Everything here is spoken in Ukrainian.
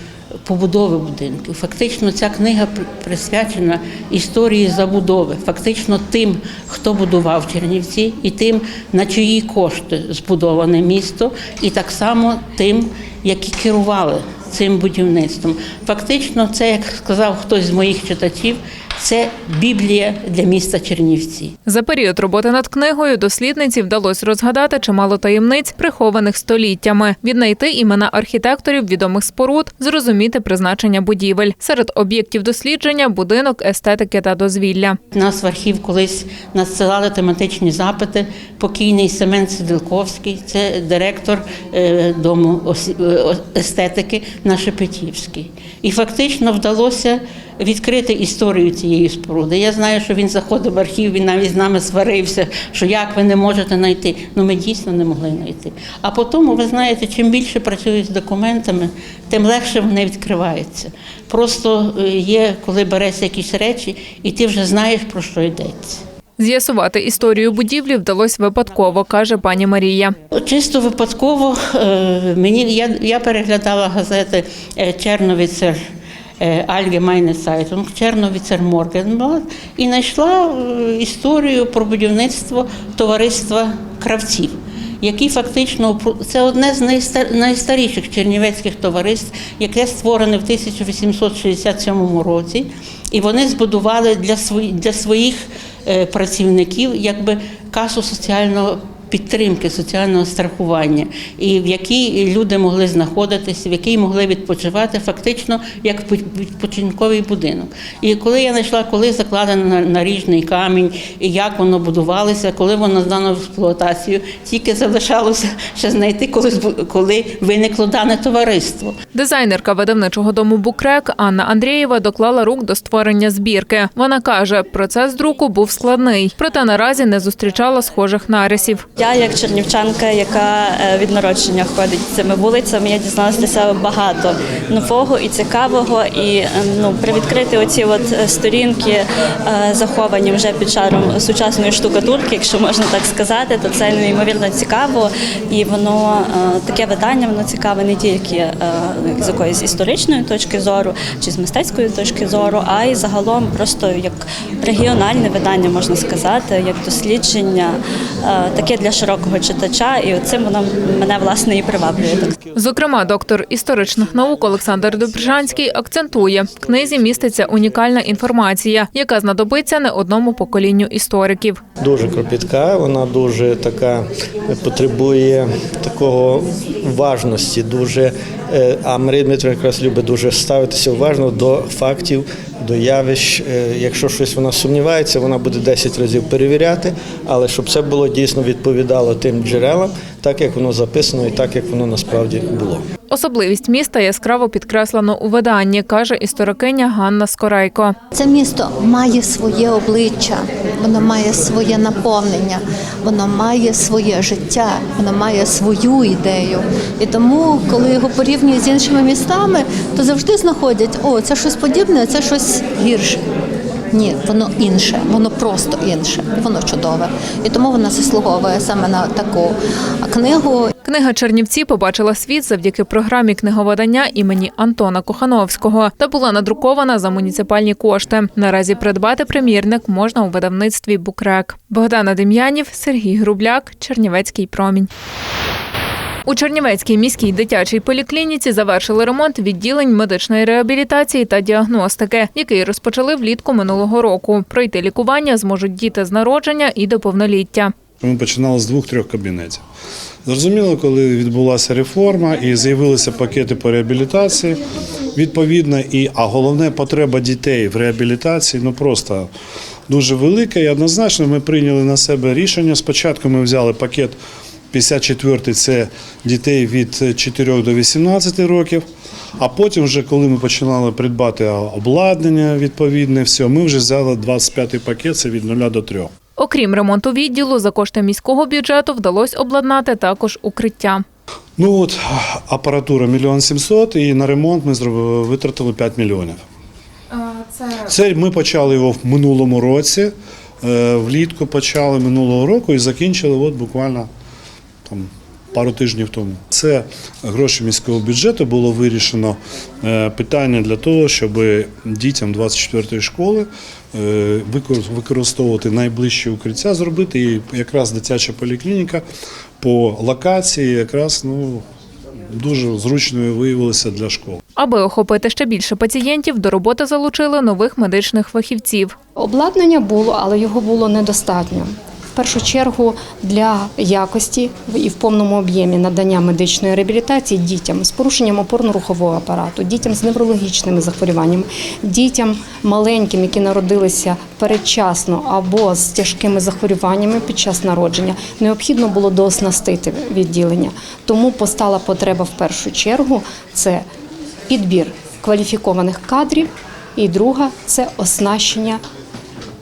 побудови будинків. Фактично, ця книга присвячена історії забудови, фактично тим, хто будував Чернівці, і тим, на чиї кошти збудоване місто, і так само тим, які керували цим будівництвом. Фактично, це, як сказав хтось з моїх читачів, Це Біблія для міста Чернівці. За період роботи над книгою дослідниці вдалося розгадати чимало таємниць, прихованих століттями, віднайти імена архітекторів відомих споруд, зрозуміти призначення будівель. Серед об'єктів дослідження будинок естетики та дозвілля. Нас в архів колись надсилали тематичні запити. Покійний Семен Сидилковський, це директор е, дому е, естетики на Шепетівській. І фактично вдалося відкрити історію цієї споруди. Я знаю, що він заходив в архів, він навіть з нами сварився, що як ви не можете знайти. Ну ми дійсно не могли знайти. А потім, ви знаєте, чим більше працюють з документами, тим легше вони відкриваються. Просто е, є, коли береться якісь речі, і ти вже знаєш, про що йдеться. З'ясувати історію будівлі вдалося випадково, каже пані Марія. Чисто випадково е, мені я, я переглядала газети е, Черновіцер. Е, Allgemeine Zeitung, Черновіцер Моргенблат і знайшла е, історію про будівництво товариства кравців, які фактично це одне з найстар- найстаріших чернівецьких товариств, яке створене в 1867 році, і вони збудували для своїх для своїх е, працівників якби касу соціального підтримки, соціального страхування, і в якій люди могли знаходитися, в якій могли відпочивати, фактично як відпочинковий будинок. І коли я знайшла, коли закладено на- наріжний камінь, і як воно будувалося, коли воно здано в експлуатацію, тільки залишалося ще знайти, коли, коли виникло дане товариство. Дизайнерка видавничого дому Букрек Анна Андрієва доклала рук до створення збірки. Вона каже, процес друку був складний, проте наразі не зустрічала схожих нарисів. Я, як чернівчанка, яка е, від народження ходить цими вулицями, я дізналася для себе багато нового і цікавого. І е, ну, привідкрити оці от е, сторінки, е, заховані вже під шаром сучасної штукатурки, якщо можна так сказати, то це неймовірно цікаво. І воно таке видання, воно цікаве не тільки з якоїсь історичної точки зору чи з мистецької точки зору, а й загалом просто як регіональне видання, можна сказати, як дослідження, таке для широкого читача, і цим воно мене власне і приваблює. Зокрема, доктор історичних наук Олександр Добржанський акцентує, в книзі міститься унікальна інформація, яка знадобиться не одному поколінню істориків. Дуже кропітка, вона дуже така потребує такого важності. Дуже е, а Марія Дмитрівна якраз любить дуже ставитися уважно до фактів, до явищ. Е, Якщо щось вона сумнівається, вона буде 10 разів перевіряти, але щоб це було дійсно відповідало тим джерелам, так як воно записано і так як воно насправді було. Особливість міста яскраво підкреслено у виданні, каже історикиня Ганна Скорейко. Це місто має своє обличчя, воно має своє наповнення, воно має своє життя, воно має свою ідею. І тому, коли його порівнюють з іншими містами, то завжди знаходять, о, це щось подібне, це щось гірше. Ні, воно інше, воно просто інше, воно чудове. І тому вона заслуговує саме на таку книгу. Книга Чернівці побачила світ завдяки програмі книговидання імені Антона Кохановського та була надрукована за муніципальні кошти. Наразі придбати примірник можна у видавництві Букрек. Богдана Дем'янів, Сергій Грубляк, Чернівецький промінь. У Чернівецькій міській дитячій поліклініці завершили ремонт відділень медичної реабілітації та діагностики, який розпочали влітку минулого року. Пройти лікування зможуть діти з народження і до повноліття. Ми починали з двох-трьох кабінетів. Зрозуміло, коли відбулася реформа і з'явилися пакети по реабілітації, відповідно, і а головне потреба дітей в реабілітації ну просто дуже велика. І однозначно ми прийняли на себе рішення. Спочатку ми взяли пакет 54 це дітей від 4 до 18 років. А потім, вже коли ми починали придбати обладнання відповідне, все, ми вже взяли 25-й пакет, це від 0 до 3. Окрім ремонту відділу, за кошти міського бюджету вдалося обладнати також укриття. Ну от апаратура мільйон сімсот, і на ремонт ми зробили витратили 5 мільйонів. Це це ми почали його в минулому році. е, Влітку почали минулого року і закінчили от буквально там. Пару тижнів тому це гроші міського бюджету було вирішено е, питання для того, щоб дітям 24-ї школи е, використовувати найближче укриття, зробити і якраз дитяча поліклініка по локації, якраз ну дуже зручною виявилася для школ. Аби охопити ще більше пацієнтів, до роботи залучили нових медичних фахівців. Обладнання було, але його було недостатньо. Першу чергу для якості і в повному об'ємі надання медичної реабілітації дітям з порушенням опорно-рухового апарату, дітям з неврологічними захворюваннями, дітям маленьким, які народилися передчасно або з тяжкими захворюваннями під час народження, необхідно було дооснастити відділення. Тому постала потреба в першу чергу це підбір кваліфікованих кадрів, і друга це оснащення